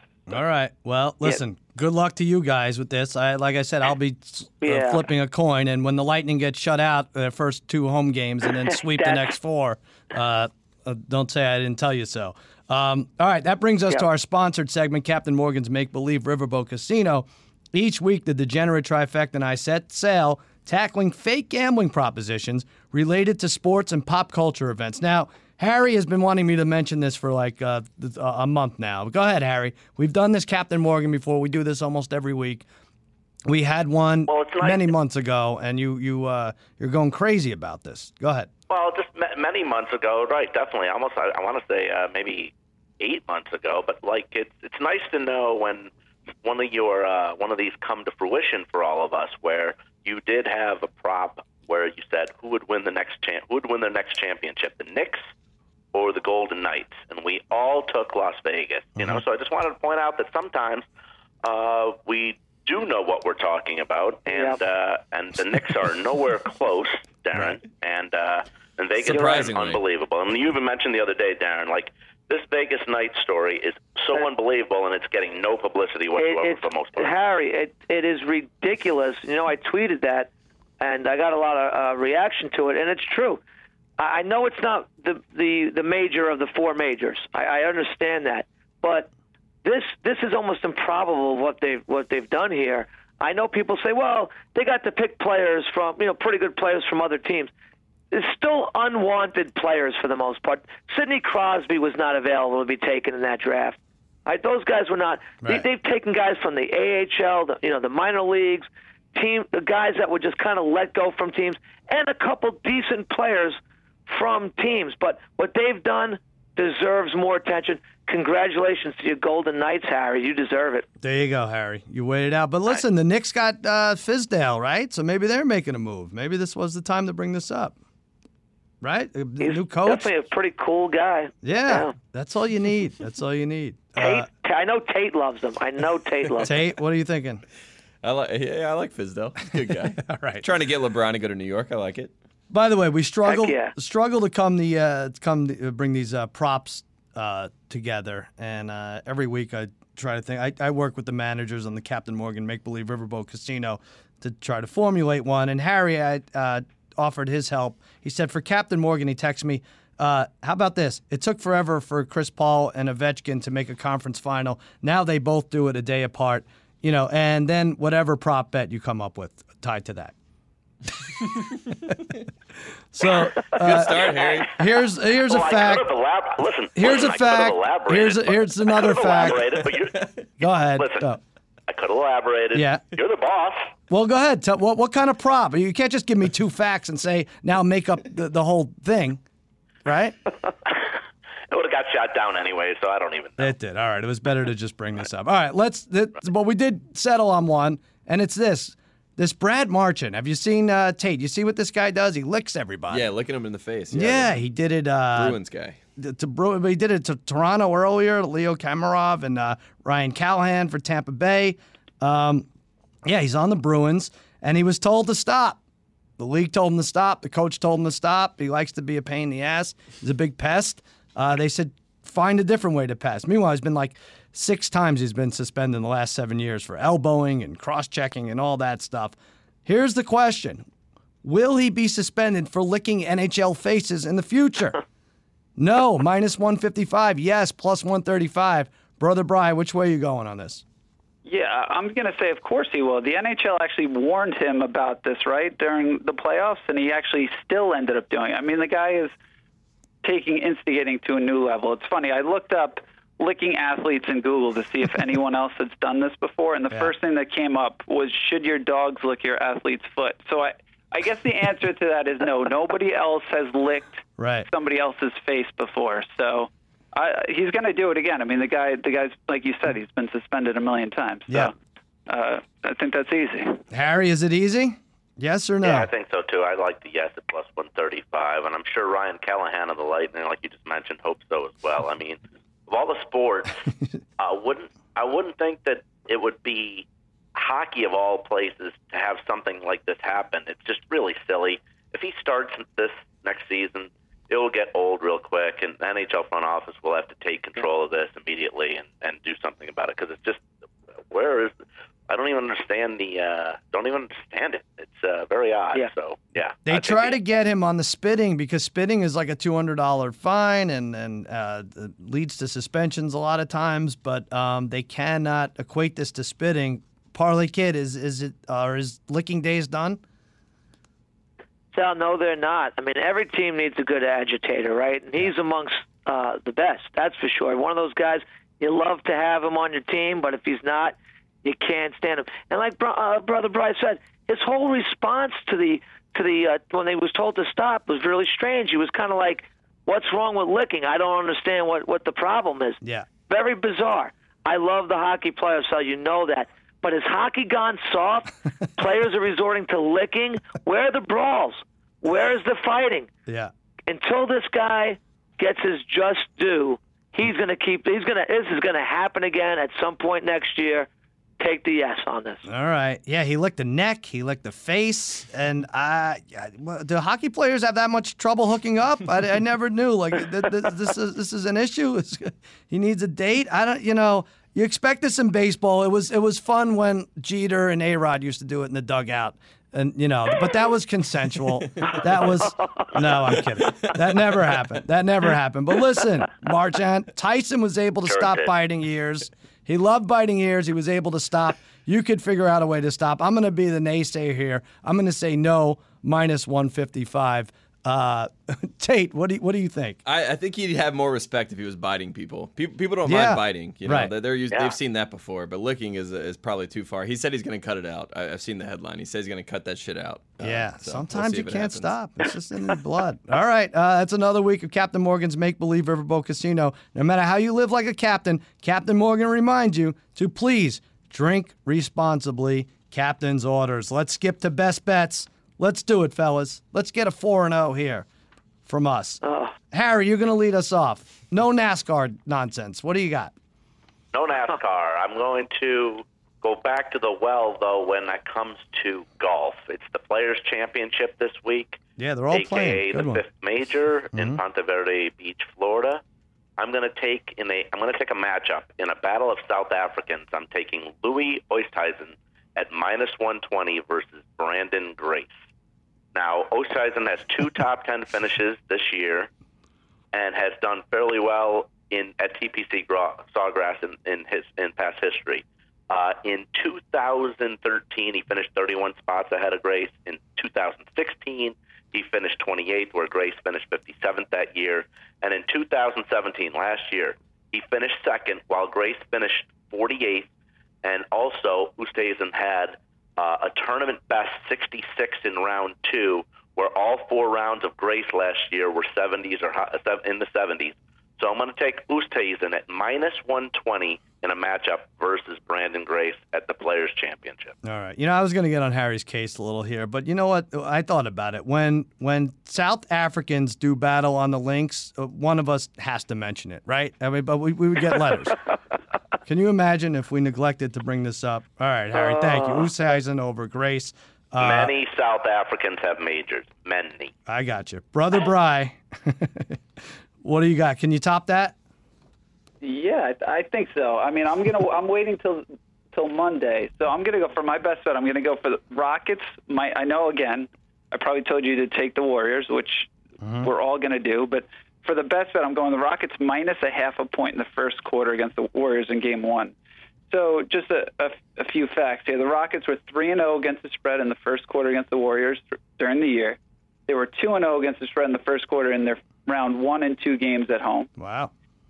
Yeah. All right. Well, listen. Good luck to you guys with this. I, like I said, I'll be uh, yeah. flipping a coin, and when the Lightning get shut out their first two home games and then sweep the next four, uh, uh, don't say I didn't tell you so. Um, all right, that brings us to our sponsored segment, Captain Morgan's Make Believe Riverboat Casino. Each week, the degenerate trifecta and I set sail tackling fake gambling propositions related to sports and pop culture events. Now, Harry has been wanting me to mention this for like uh, a month now. Go ahead, Harry. We've done this Captain Morgan before. We do this almost every week. We had one well, nice. many months ago, and you you uh, you're going crazy about this. Go ahead. Well, just many months ago, right? Definitely. Almost, I, I want to say uh, maybe eight months ago. But like, it's it's nice to know when one of your uh, one of these come to fruition for all of us, where you did have a prop where you said who would win the next champ, who would win the next championship, the Knicks or the Golden Knights, and we all took Las Vegas. You mm-hmm. know, so I just wanted to point out that sometimes uh, we do know what we're talking about, and yep. uh, and the Knicks are nowhere close, Darren, right. and uh, and Vegas is unbelievable. I And you even mentioned the other day, Darren, like this Vegas night story is so unbelievable, and it's getting no publicity whatsoever it, for most people. Harry, it it is ridiculous. You know, I tweeted that, and I got a lot of uh, reaction to it, and it's true. I know it's not the the the major of the four majors. I, I understand that, but this this is almost improbable what they've what they've done here. I know people say, well, they got to pick players from you know pretty good players from other teams. It's still unwanted players for the most part. Sidney Crosby was not available to be taken in that draft. Right, those guys were not. Right. They, they've taken guys from the AHL, the, you know, the minor leagues, team, the guys that would just kind of let go from teams, and a couple decent players from teams. But what they've done deserves more attention. Congratulations to your Golden Knights, Harry. You deserve it. There you go, Harry. You waited out. But listen, the Knicks got uh, Fizdale, right? So maybe they're making a move. Maybe this was the time to bring this up. Right? A He's new coach. Definitely a pretty cool guy. Yeah, yeah. That's all you need. That's all you need. Tate, uh, I know Tate loves him. I know Tate loves them. Tate, what are you thinking? I like yeah, I like Fizdale. Good guy. all right. Trying to get LeBron to go to New York. I like it. By the way, we struggle yeah. struggle to come the uh, to come the, uh, bring these uh, props uh, together, and uh, every week I try to think. I, I, work with the managers on the Captain Morgan Make Believe Riverboat Casino to try to formulate one. And Harry I, uh, offered his help. He said for Captain Morgan, he texted me. how about this? It took forever for Chris Paul and Ovechkin to make a conference final. Now they both do it a day apart, you know, and then whatever prop bet you come up with tied to that. so uh, good start, Harry. Here's here's a fact. Elab- listen, here's listen, a fact. Here's a, here's another fact. go ahead. Listen, oh. I could have elaborated. Yeah, you're the boss. Well, go ahead. Tell, what what kind of prop? You can't just give me two facts and say now make up the, the whole thing, right? it would have got shot down anyway, so I don't even know. It did. All right. It was better to just bring this up. All right. Let's. But we did settle on one, and it's this. This Brad Marchand, have you seen uh, Tate? You see what this guy does? He licks everybody. Yeah, licking him in the face. Yeah, yeah he did it. Uh, Bruins guy. To Bru- he did it to Toronto earlier. Leo Komarov and uh, Ryan Callahan for Tampa Bay. Um, yeah, he's on the Bruins, and he was told to stop. The league told him to stop. The coach told him to stop. He likes to be a pain in the ass. He's a big pest. Uh, they said, find a different way to pass. Meanwhile, he's been like six times he's been suspended in the last seven years for elbowing and cross checking and all that stuff. Here's the question Will he be suspended for licking NHL faces in the future? no, minus 155. Yes, plus 135. Brother Bry, which way are you going on this? Yeah, I'm going to say, of course he will. The NHL actually warned him about this, right, during the playoffs, and he actually still ended up doing it. I mean, the guy is taking instigating to a new level. It's funny. I looked up licking athletes in Google to see if anyone else has done this before, and the yeah. first thing that came up was should your dogs lick your athlete's foot? So I, I guess the answer to that is no. Nobody else has licked right. somebody else's face before, so. I, he's going to do it again. I mean, the guy, the guy's like you said, he's been suspended a million times. So, yeah. Uh, I think that's easy. Harry, is it easy? Yes or no? Yeah, I think so too. I like the yes at plus 135, and I'm sure Ryan Callahan of the Lightning, like you just mentioned, hopes so as well. I mean, of all the sports, I wouldn't I wouldn't think that it would be hockey of all places to have something like this happen. It's just really silly. If he starts this next season, it will get old real quick, and the NHL front office will have to take control of this immediately and and do something about it because it's just where is I don't even understand the uh, don't even understand it. It's uh, very odd. Yeah. So yeah, they I try to get him on the spitting because spitting is like a two hundred dollar fine and and uh, leads to suspensions a lot of times. But um, they cannot equate this to spitting. Parlay kid, is is it or is licking days done? Sal, no, they're not. I mean, every team needs a good agitator, right? And he's amongst uh, the best, that's for sure. One of those guys you love to have him on your team, but if he's not, you can't stand him. And like uh, Brother Bryce said, his whole response to the to the uh, when they was told to stop was really strange. He was kind of like, "What's wrong with licking? I don't understand what what the problem is." Yeah, very bizarre. I love the hockey players, so you know that. But has hockey gone soft? players are resorting to licking. Where are the brawls? Where is the fighting? Yeah. Until this guy gets his just due, he's going to keep. He's going to. This is going to happen again at some point next year take the yes on this. All right. Yeah, he licked the neck, he licked the face, and I. do hockey players have that much trouble hooking up? I, I never knew. Like this is this is an issue. he needs a date. I don't. You know. You expect this in baseball. It was it was fun when Jeter and A Rod used to do it in the dugout and you know, but that was consensual. that was no, I'm kidding. That never happened. That never happened. But listen, Marchand, Tyson was able to sure stop did. biting ears. He loved biting ears. He was able to stop. You could figure out a way to stop. I'm going to be the naysayer here. I'm going to say no, minus 155. Uh, Tate, what do you, what do you think? I, I, think he'd have more respect if he was biting people. People, people don't yeah. mind biting. You know, right. they're, they're used, yeah. they've seen that before. But licking is is probably too far. He said he's going to cut it out. I, have seen the headline. He says he's going to cut that shit out. Uh, yeah. So sometimes we'll you can't happens. stop. It's just in the blood. All right. Uh, that's another week of Captain Morgan's Make Believe Riverboat Casino. No matter how you live like a captain, Captain Morgan reminds you to please drink responsibly. Captain's orders. Let's skip to best bets. Let's do it, fellas. Let's get a 4 and 0 here from us. Uh, Harry, you're going to lead us off. No NASCAR nonsense. What do you got? No NASCAR. I'm going to go back to the well, though, when it comes to golf. It's the Players' Championship this week. Yeah, they're all AKA playing. Good the one. fifth major mm-hmm. in Ponte Vedra Beach, Florida. I'm going to take in a I'm going to take a matchup in a battle of South Africans. I'm taking Louis Oosthuizen at minus 120 versus Branden Grace. Now, Oosthuizen has two top 10 finishes this year and has done fairly well in at TPC Sawgrass in, in his in past history. Uh, in 2013, he finished 31 spots ahead of Grace. In 2016, he finished 28th, where Grace finished 57th that year. And in 2017, last year, he finished second, while Grace finished 48th. And also, Oosthuizen had uh, a tournament best 66 in round two, where all four rounds of Grace last year were 70s or in the 70s. So I'm going to take Oosthuizen at minus 120 in a matchup versus Branden Grace at the Players Championship. All right. You know, I was going to get on Harry's case a little here, but you know what? I thought about it. When when South Africans do battle on the links, uh, one of us has to mention it, right? I mean, but we, we would get letters. Can you imagine if we neglected to bring this up? All right, Harry, thank you. Oosthuizen over Grace. Uh, many South Africans have majors. Many. I got you. Brother Bry, what do you got? Can you top that? Yeah, I think so. I mean, I'm gonna I'm waiting till till Monday, so I'm gonna go for my best bet. I'm gonna go for the Rockets. My I know again, I probably told you to take the Warriors, which mm-hmm. we're all gonna do, but for the best bet, I'm going the Rockets minus a half a point in the first quarter against the Warriors in Game One. So just a, a, a few facts here: the Rockets were three and zero oh against the spread in the first quarter against the Warriors during the year. They were two and zero oh against the spread in the first quarter in their round one and two games at home. Wow.